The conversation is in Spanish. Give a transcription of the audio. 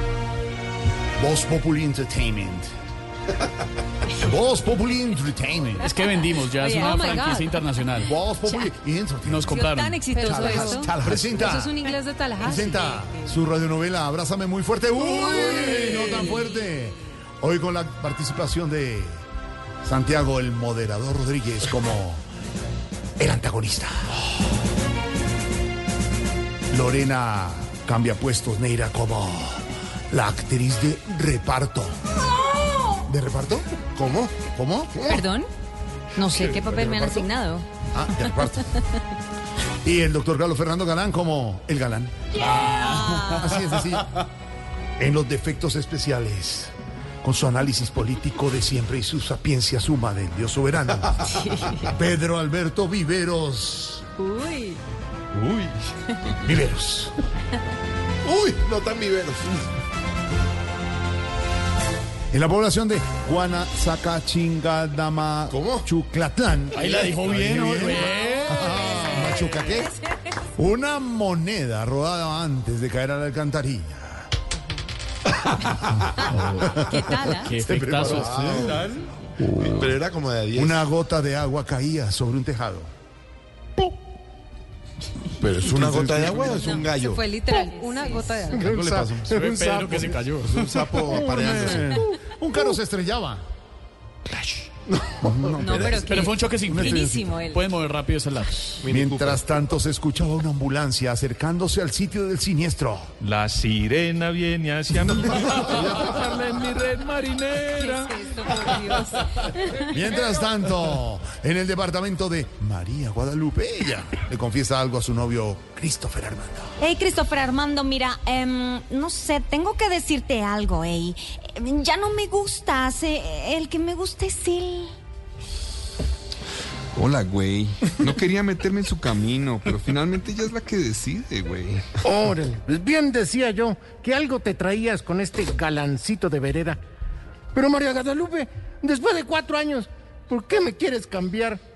Voz Populi Entertainment. Voz Populi Entertainment. Es que vendimos, ya es Oye, una oh my franquicia God. internacional. Voz Populi Entertainment. Nos compraron. Tan exitoso Tallahassee, esto. Tallahassee. Presenta. Eso es un inglés de Tallahassee. Presenta su radionovela Abrázame muy fuerte. Uy, no tan fuerte. Hoy con la participación de Santiago el moderador Rodríguez como el antagonista. Lorena cambia puestos Neira como la actriz de reparto. ¿De reparto? ¿Cómo? ¿Cómo? ¿Perdón? No sé ¿Qué? qué papel me han ¿Reparto? asignado. Ah, de reparto. Y el doctor Carlos Fernando Galán como el galán. Así es, así. En los defectos especiales, con su análisis político de siempre y su sapiencia suma del Dios soberano, Pedro Alberto Viveros. Uy. Uy. Viveros. Uy, no tan viveros. En la población de Guanazacachingadama, ¿Cómo? Chuclatlán. Ahí la dijo bien, Ahí bien. hombre. Ah, Machuca, ¿qué? Una moneda rodada antes de caer a la alcantarilla. ¿Qué tal? ah? Qué Se preparó. efectazo. Pero era como de 10. Una gota de agua caía sobre un tejado. Pero es una gota de agua o es un gallo. Se fue literal. Una gota de agua. Algo le pasó. Era Fue un Pedro sapo. que se cayó. Un sapo apareándose. Un carro se estrellaba. No, pero Pero qué fue un choque sin freno. Finísimo él. Pueden mover rápido ese lado. Mientras tanto se escuchaba una ambulancia acercándose al sitio del siniestro. La sirena viene hacia mí. Voy a tocarla en mi red marinera. ¿Qué es esto, por Dios? Mientras tanto, en el departamento de María Guadalupe, ella le confiesa algo a su novio Christopher Armando. Hey, Christopher Armando, mira, em, no sé, tengo que decirte algo, hey. Em, Ya no me gustas, eh, el que me gusta es él. Hola, güey. No quería meterme en su camino, pero finalmente ella es la que decide, güey. Órale, pues bien decía yo que algo te traías con este galancito de vereda. Pero María Guadalupe, después de cuatro años, ¿por qué me quieres cambiar?